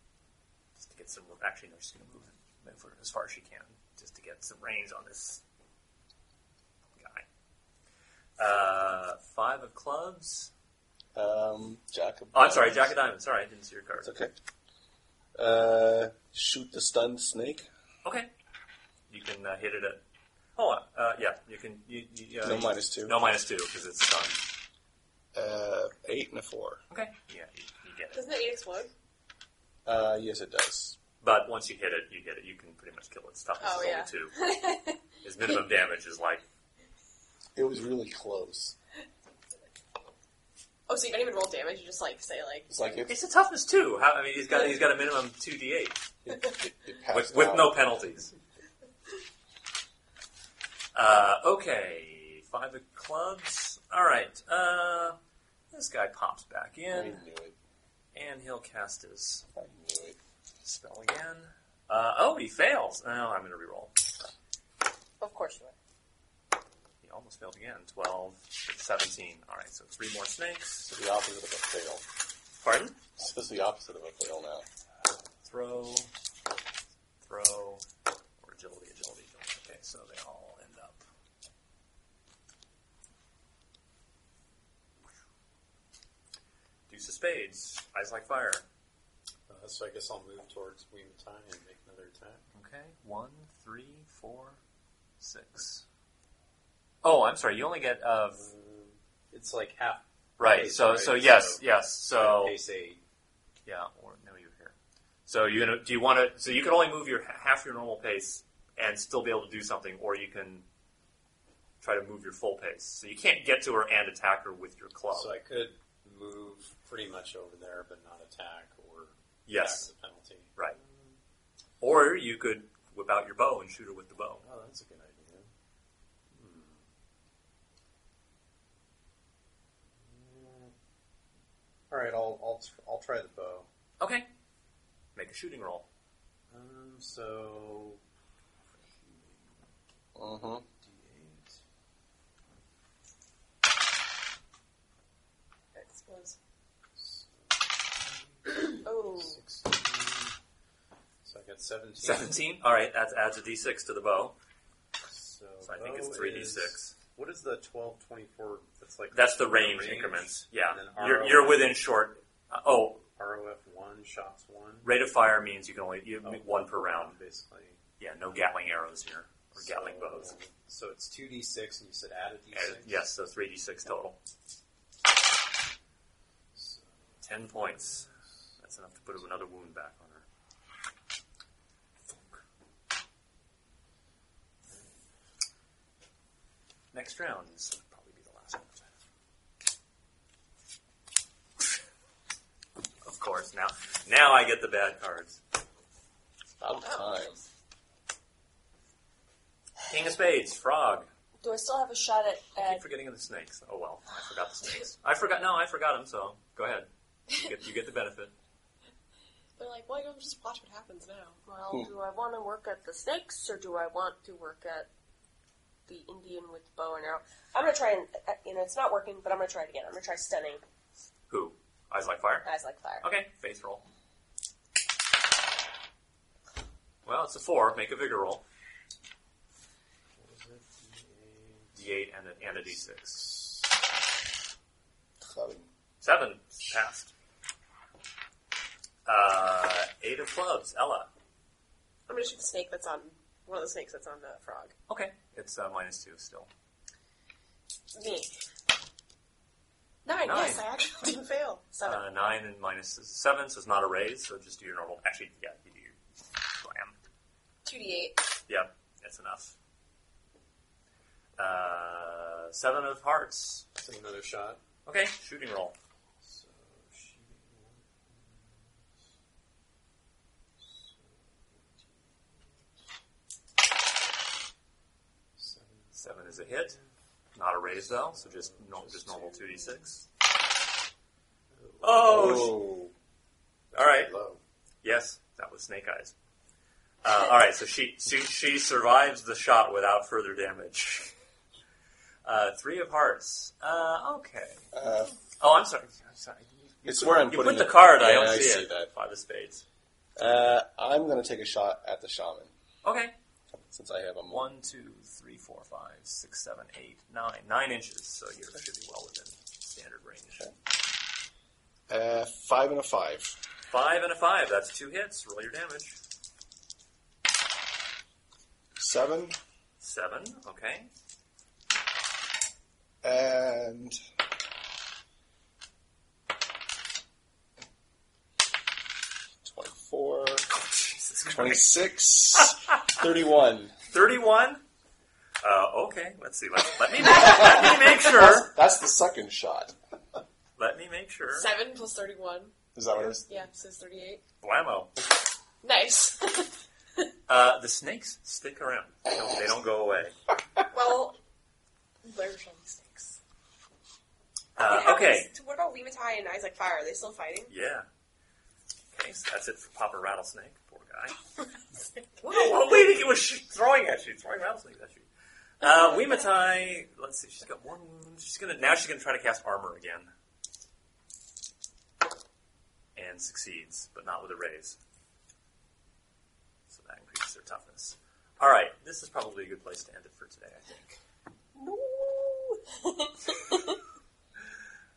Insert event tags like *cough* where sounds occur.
just to get some actually no she's gonna move move her as far as she can just to get some range on this guy uh, five of clubs Um, Jack of oh I'm sorry jack of diamonds sorry I didn't see your card It's okay. Uh, shoot the stunned snake. okay you can uh, hit it at oh uh, yeah you can you, you, uh, No minus two. no minus two because it's done Uh, eight and a four. okay yeah you, you get it Doesn't the eight explode? Uh, yes, it does. But once you hit it, you hit it. You can pretty much kill it. Stop. This Oh, is yeah. only *laughs* two. His minimum damage is like It was really close. Oh, so you don't even roll damage. You just like say like It's like it, it's a toughness two. How, I mean, he's got he's got a minimum two d eight. it, it, it passed with, with out. no penalties. Uh, okay, five of clubs. All right, uh, this guy pops back I knew in, it. and he'll cast his I knew it. spell again. Uh, oh, he fails. Oh, I'm going to reroll. Of course you would. He almost failed again. 12, 17. All right, so three more snakes. It's the opposite of a fail. Pardon? It's just the opposite of a fail now. Throw, throw, or agility, agility, agility. Okay, so they all end up. Deuce of spades, eyes like fire. Uh, so I guess I'll move towards Wimatai and make another attack. Okay, one, three, four, six. Oh, I'm sorry. You only get uh, Um, it's like half. right. base, So right? so yes, yes. So base eight. yeah, or no, you're here. So you're gonna do you want to? So you can only move your half your normal pace and still be able to do something, or you can try to move your full pace. So you can't get to her and attack her with your club. So I could move pretty much over there, but not attack or yes, attack the penalty. right. Or you could whip out your bow and shoot her with the bow. Oh, that's a good idea. Hmm. All right, I'll I'll tr- I'll try the bow. Okay, make a shooting roll. Um, so Mm-hmm. D8. I suppose. Oh, 16. So I got *laughs* 17. Seventeen. All right, that adds a d6 to the bow. So, So I think bow it's three d6. is- What is the 12, 24? That's like That's the range, range. increments. Yeah, And then you're, ROF. you're within short. Uh, oh, ROF 1, shots 1. rate of fire means you can only you Oh, one per round. Basically. Yeah, no Gatling arrows here or So- Gatling bows. So it's 2d6, and you said add a d6? And, yes, so three d six total. So, Ten points. That's enough to put another wound back on her. Next round is will probably be the last one. Of course, now now I get the bad cards. About time. King of Spades, Frog. Do I still have a shot at? I at keep forgetting the snakes. Oh well, I forgot the snakes. I forgot. No, I forgot them. So go ahead. You get, you get the benefit. they're like, well, you'll just watch what happens now. well, Hmm. do I want to work at the snakes or do I want to work at the Indian with bow and arrow? I'm gonna try and uh, you know it's not working, but I'm gonna try it again. I'm gonna try stunning Who? Eyes like fire. eyes like fire. *laughs* Okay, face roll. Well, it's a four. Make a vigor roll. what was it? D8. D8 and a, and a D6. Seven. Seven passed. Uh, eight of clubs. Ella. I'm gonna shoot the snake that's on one of the snakes that's on the frog. Okay, it's uh, minus two still. Me. Nine. Nine. Yes, I actually didn't fail. Seven. Uh, nine and minus seven, so it's not a raise. So just do your normal. Actually, yeah, you do your slam. Two d eight. Yep, that's enough. Uh, seven of hearts. So another shot. Okay, shooting roll. So shooting one. So, Seven. Seven is a hit. Not a raise though, so just no, just normal two d six. Oh, sh- all right. Low. Yes, that was Snake Eyes. Uh, all right, so she, she she survives the shot without further damage. *laughs* Uh, three of hearts. Uh, okay. Uh, Oh, I'm sorry. I'm sorry. it's where I'm You putting put the card. I Yeah, don't I see, see it. that. Five of spades. Uh, I'm going to take a shot at the shaman Okay. since I have a mo- One, two, three, four, five, six, seven, eight, nine. Nine inches, so you should be well within standard range. Uh, five and a five. Five and a five, that's two hits. Roll your damage. Seven Seven, okay. and twenty-four. Jesus 26, *laughs* 31. 31? Uh, okay, let's see. Let, let, me, make, let me make sure. That's the second shot. Let me make sure. Seven plus thirty-one. Is that what it is? Yeah, so it's thirty-eight. Blammo. Nice. *laughs* Uh, the snakes stick around. They don't, they don't go away. well, there's some mistakes. Uh, okay. To what about Lematai and Eyes Like Fire? Are they still fighting? Yeah. Okay, so that's it for Papa Rattlesnake. Poor guy. Oh, Whoa, Well, lady, it was she throwing at you, throwing rattlesnakes at you. Uh, Weimatai, let's see, she's got one. She's gonna now. She's gonna try to cast armor again, and succeeds, but not with a raise. So that increases their toughness. All right, this is probably a good place to end it for today. I think. You